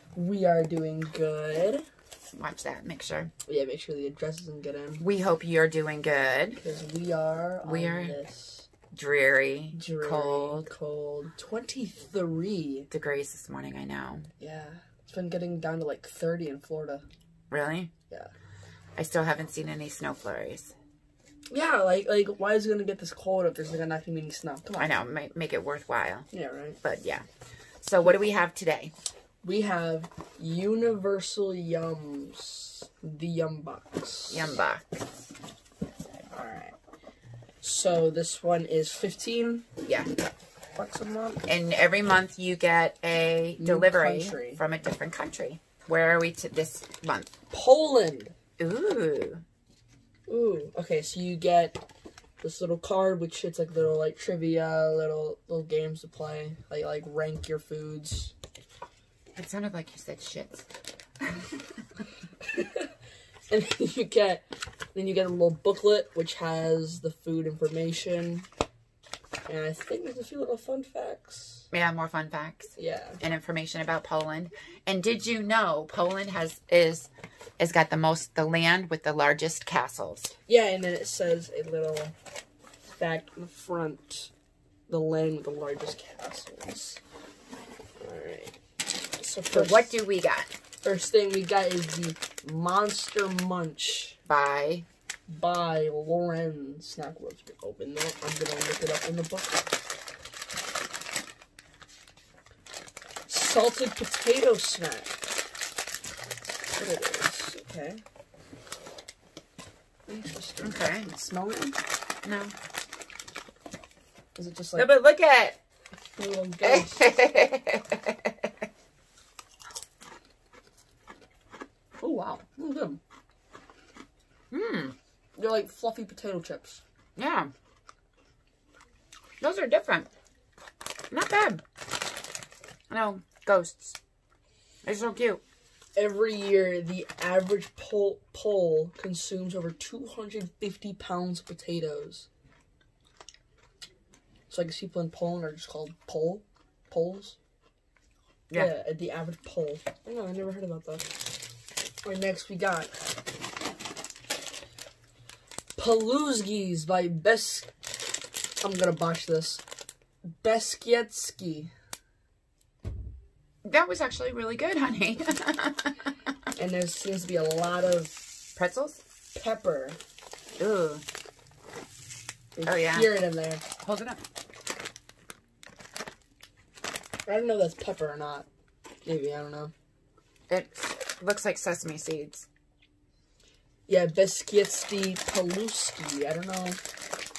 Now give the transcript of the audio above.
We are doing good. Watch that. Make sure. Yeah, make sure the address isn't get in. We hope you're doing good. Because we are We on are this Dreary, dreary, cold cold 23. degrees this morning. I know. Yeah. It's been getting down to like 30 in Florida. Really? Yeah. I still haven't seen any snow flurries. Yeah, like, like why is it going to get this cold if there's like not to be any snow? Come on. I know. Make, make it worthwhile. Yeah, right. But yeah. So what do we have today? We have Universal Yums. The Yum Box. Yum box. Alright. So this one is 15 Yeah. bucks a month. And every month you get a New delivery country. from a different country. Where are we to this month? Poland. Ooh. Ooh. Okay, so you get this little card which it's like little like trivia, little little games to play. Like like rank your foods. It sounded like you said shit. And then you get then you get a little booklet which has the food information. And I think there's a few little fun facts. Yeah, more fun facts Yeah. and information about Poland. And did you know Poland has is has got the most the land with the largest castles? Yeah, and then it says a little fact in the front. The land with the largest castles. Alright. So So first, what do we got? first thing we got is the Monster Munch By by Lauren Snack Let's open that. I'm gonna look it up in the book. Salted potato snack. What it is. Okay. Interesting. Okay. Smell it? no. Is it just No, like but look at little ghost? oh wow. Look at them. Hmm. They're like fluffy potato chips. Yeah. Those are different. Not bad. No, ghosts. They're so cute. Every year, the average pole, pole consumes over 250 pounds of potatoes. So I guess people in Poland are just called pole, poles. Yeah. the average pole. I know, I never heard about that. All right, next we got Paluzgis by Besk. I'm gonna botch this. Beskietsky. That was actually really good, honey. And there seems to be a lot of Pretzels? pepper. Ooh. You Oh, yeah. Hear it in there. Hold it up. I don't know if that's pepper or not. Maybe, I don't know. It looks like sesame seeds. Yeah, Beskietsky Paluski. I don't know.